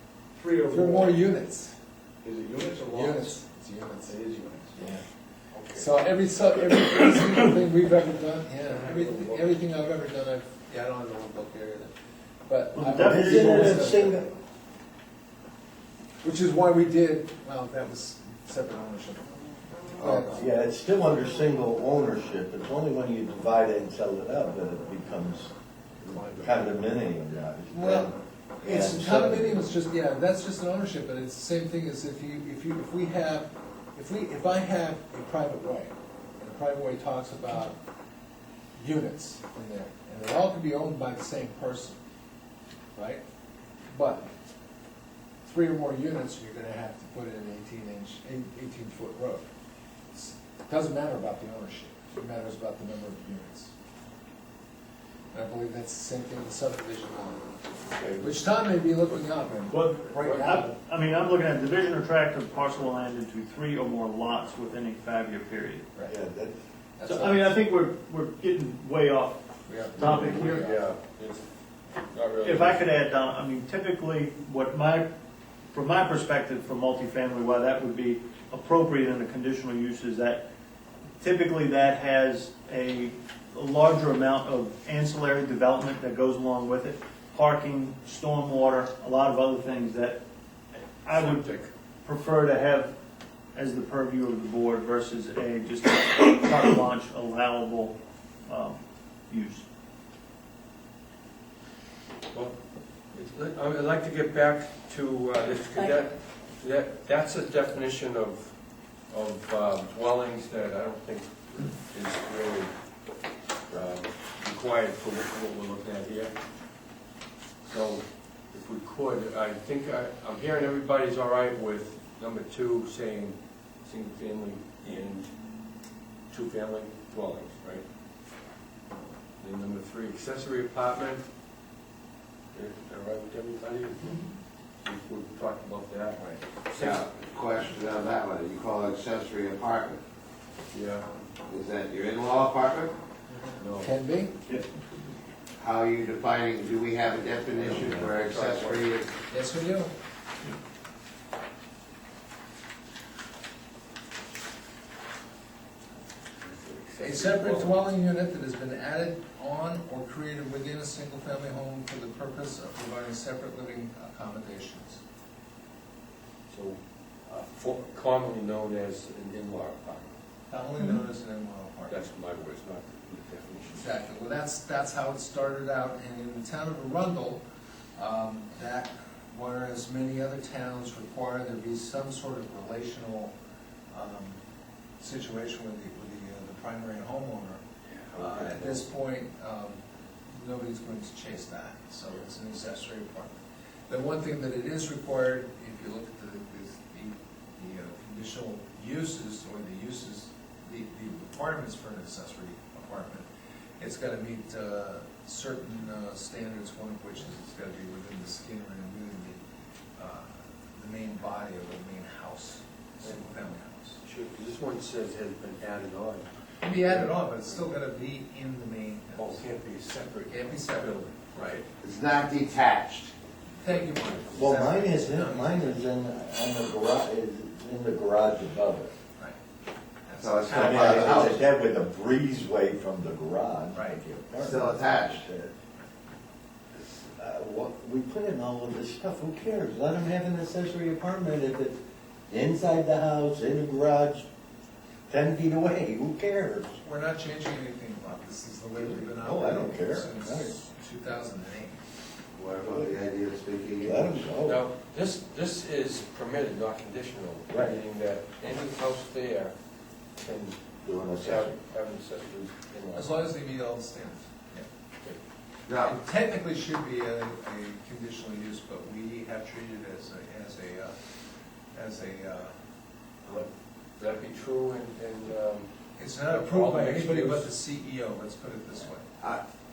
Three or three or more units. Is it units or lots? Units, it's It units. is units. Yeah. Okay. So every, so every every single thing we've ever done, yeah, everything, everything I've ever done, I've, yeah, I don't have the whole book here either. But. Well, I've- the definition of a single, Which is why we did, well, that was separate ownership. oh, yeah, it's still under single ownership, it's only when you divide it and sell it out that it becomes condominium, yeah. Well, It's And so- condominium is just, yeah, that's just an ownership, but it's the same thing as if you, if you, if we have, if we, if I have a private way, and the private way talks about units in there, and they all can be owned by the same person, right? But three or more units, you're gonna have to put in an eighteen inch, eighteen foot road. It's- Doesn't matter about the ownership, it matters about the number of units. And I believe that's the same thing with subdivision law. Which Tom may be looking up and. Well, Right I, now. I mean, I'm looking at division or tract of parcel land into three or more lots within a five-year period. Yeah, that's, That's So, all. I mean, I think we're, we're getting way off We have- topic here. Yeah, it's not really. If I could add, Don, I mean, typically, what my, from my perspective, for multifamily, why that would be appropriate in a conditional use is that typically that has a a larger amount of ancillary development that goes along with it, parking, stormwater, a lot of other things that I would prefer to have as the purview of the board versus a just carte blanche allowable um, use. Well, it's- I would like to get back to, uh, this, that, that, that's a definition of, of uh, dwellings that I don't think is really um, required for what what we're looking at here. So, if we could, I think I, I'm hearing everybody's all right with number two saying single family and two family dwellings, right? And number three, accessory apartment. Is that right with everybody? We- We've talked about that. Yeah, question on that one, you call it accessory apartment, Yeah, is that your in-law apartment? no. Can be, How are you defining, do we have a definition for accessory? yes we do. A separate dwelling unit that has been added on or created within a single-family home for the purpose of providing separate living accommodations. So, uh, for- commonly known as an in-law apartment. Only known as an in-law apartment. That's my words, not the definition. Exactly, well, that's, that's how it started out, and in the town of Arundel, um, that, whereas many other towns require there be some sort of relational, um, situation with the, with the, uh, the primary homeowner, uh, at this point, um, nobody's going to chase that, so it's an accessory apartment. The one thing that it is required, if you look at the, is the, the uh, conditional uses, or the uses, the, the requirements for an accessory apartment, it's gotta meet, uh, certain, uh, standards, one of which is it's gotta be within the skin and within the, uh, the main body of the main house, single-family house. Sure, 'cause this one says has been added on. It can be added on, but it's still gotta be in the main Oh, house. can't be separate. Can't be separate. Right. It's not detached. Thank you, Mike. Well, mine is, in- mine is in, on the garage, is in the garage above it. Right. That's- So it's I not mean, part of the it's house, a dead with a breezeway from the garage. Right. It's still attached. Uh, What, we put in all of this stuff, who cares? Let them have an accessory apartment if it's inside the house, in the garage, ten feet away, who cares? We're not changing anything about this, is the way we've been No, Oh, I operating. don't care. Since two thousand and eight. whatever the idea of speaking Let them English. go. Now, this, this is permitted, not conditional, Right. meaning that any house there can Do an have, accessory. have an accessory in-law. As long as they meet all the standards. Now, It Technically should be a, a conditional use, but we have treated it as a, as a, uh, as a, uh, Would that be true in, in, um, it's not approved by anybody but the CEO, let's E put it this way. I,